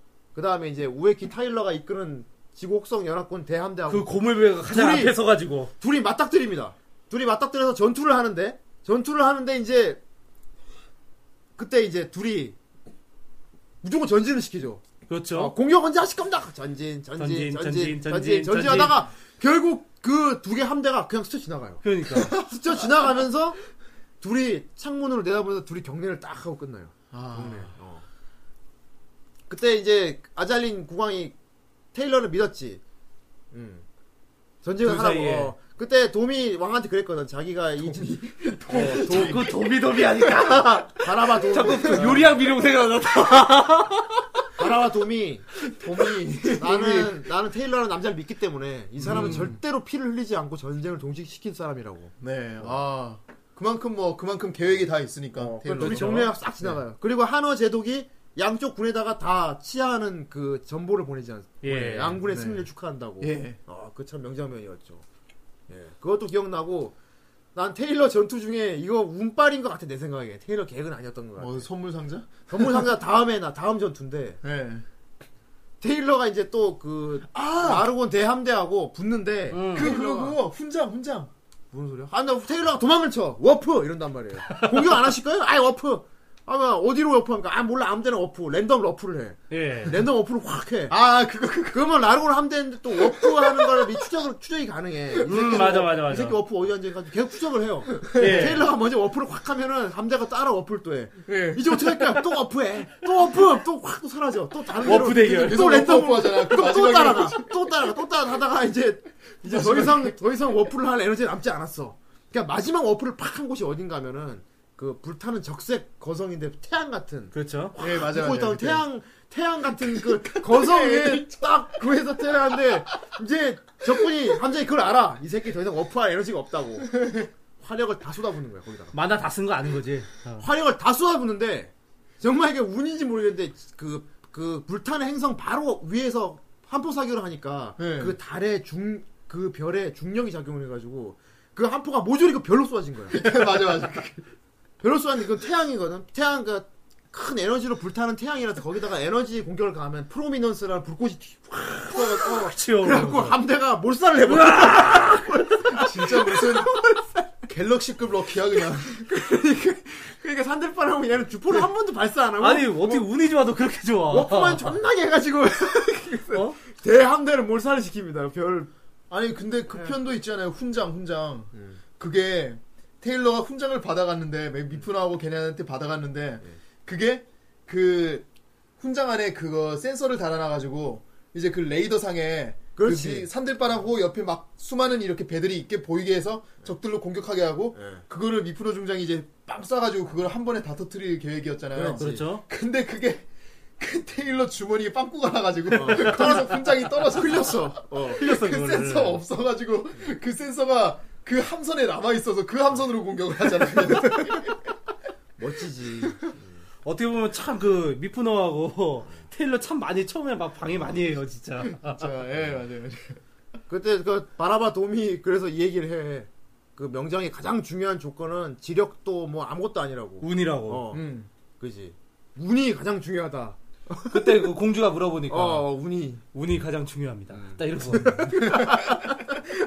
그 다음에 이제 우에키 타일러가 이끄는 지구혹성 연합군 대함대하고, 그 고물배가 가장 아, 둘이- 앞에 서가지고 둘이 맞닥뜨립니다. 둘이 맞닥뜨려서 전투를 하는데 전투를 하는데 이제 그때 이제 둘이 무조건 전진을 시키죠. 그렇죠. 어, 공격 언제 하실 겁니다. 전진, 전진, 전진, 전진, 전진, 전진, 전진, 전진, 하다가 결국 그 두 개 함대가 그냥 스쳐 지나가요. 그러니까 스쳐 지나가면서 둘이 창문으로 내다보면서 둘이 경례를 딱 하고 끝나요. 아, 경례. 어. 그때 이제 아잘린 국왕이 테일러를 믿었지. 음. 전쟁을 둘 하라고. 사이에. 어. 그때 돔이 왕한테 그랬거든. 자기가 이 어, 돔. 그거 도미도미 아니까 바라바 돔. 자꾸 그 요리학 미룡 생각나다 바라와 도미. 도미. 나는, 나는 테일러라는 남자를 믿기 때문에 이 사람은 음. 절대로 피를 흘리지 않고 전쟁을 종식시킨 사람이라고. 네. 아, 그만큼 뭐 그만큼 계획이 다 있으니까. 어, 테일러가. 둘이 정리가 싹 네. 지나가요. 그리고 한어 제독이 양쪽 군에다가 다 치하하는 그 전보를 보내지 않습니까? 예. 양군의 네. 승리를 축하한다고. 예. 아, 그 참 명장면이었죠. 예. 그것도 기억나고, 난 테일러 전투 중에 이거 운빨인 것 같아, 내 생각에. 테일러 계획은 아니었던 것 같아. 뭐 선물 상자? 전문 상자 다음에 나, 다음 전투인데, 예. 테일러가 이제 또 그, 아, 아르곤 대함대하고 붙는데, 그 그러고 훈장 훈장. 무슨 소리야? 아, 나 테일러가 도망을 쳐. 워프! 이런단 말이에요. 공격 안 하실 거예요? 아이, 워프! 아, 뭐, 어디로 워프 합니까? 아, 몰라, 아무 데나 워프. 랜덤 러프를 해. 예. 랜덤 워프를 확 해. 아, 그거 그거. 그러면 라르곤 하면 되는데 또 워프 하는 거를 미 추적을 추적이 가능해. 이 음, 새끼는 맞아, 워- 맞아, 맞아. 이 새끼 워프 어디 앉아 가지고 계속 추적을 해요. 예. 테일러가 먼저 워프를 확 하면은 함대가 따라 워프를 또 해. 예. 이제 어떻게 할까? 또 워프해. 또 워프. 또 확 또 사라져. 또 다른 데로. 워프 대결. 또 랜덤 워프 하잖아. 또, 그또 마지막에 따라가. 또 따라가. 또 따라가다가 이제 이제 더 이상 더 이상 워프를 할 에너지 남지 않았어. 그러니까 마지막 워프를 팍 한 곳이 어딘가면은 그 불타는 적색 거성인데 태양 같은 그렇죠. 예, 맞아 보고 맞아. 있던 태양 태양 같은 그 거성에 딱 구해서 태어났는데 이제 적군이 함정이 그걸 알아 이 새끼 더 이상 워프할 에너지가 없다고 화력을 다 쏟아붓는 거야 거기다가 만화 다 쓴 거 아는 거지. 어. 화력을 다 쏟아붓는데 정말 이게 운인지 모르겠는데 그, 그 불타는 행성 바로 위에서 한포 사격을 하니까 네. 그 달의 중 그 별의 중력이 작용을 해가지고 그 한포가 모조리 그 별로 쏟아진 거야 맞아 맞아. 별로 쏘는 건 태양이거든. 태양 그러니까 그큰 에너지로 불타는 태양이라서 거기다가 에너지 공격을 가하면 프로미넌스라는 불꽃이 튀- 확 쏘아가지고 치어. 그래갖고 함대가 몰살을 해버려. 진짜 무슨 갤럭시급 럭키야 그냥. 그러니까 산들바람하고 얘는 주포를 한 번도 발사 안 하고 아니 어떻게 운이 좋아도 그렇게 좋아. 워프만 존나게 해가지고 어? 대함대를 몰살을 시킵니다. 별 네. 아니 근데 그 편도 있잖아요. 훈장 훈장. 그게 테일러가 훈장을 받아갔는데 맥 미프나하고 걔네한테 받아갔는데 그게 그 훈장 안에 그거 센서를 달아놔가지고 이제 그 레이더 상에 그렇지. 그 산들바람하고 옆에 막 수많은 이렇게 배들이 있게 보이게 해서 적들로 공격하게 하고 그거를 미프노 중장이 이제 빵 쏴가지고 그걸 한 번에 다 터트릴 계획이었잖아요. 그렇죠. 근데 그게 그 테일러 주머니에 빵꾸가 나가지고 거기서 훈장이 떨어져 흘렸어. 흘렸어, 그 그거를. 센서 없어가지고 그 센서가 그 함선에 남아 있어서 그 함선으로 공격을 하잖아요. 멋지지. 어떻게 보면 참 그 미프너하고 테일러 참 많이 처음에 막 방해 많이 해요 진짜. 자, 예 맞아요. 그때 그 바라바 도미 그래서 이 얘기를 해. 그 명장의 가장 중요한 조건은 지력도 뭐 아무것도 아니라고. 운이라고. 어, 음. 그지. 운이 가장 중요하다. 그때 그 공주가 물어보니까 어, 운이. 운이 가장 중요합니다. 딱 이러고.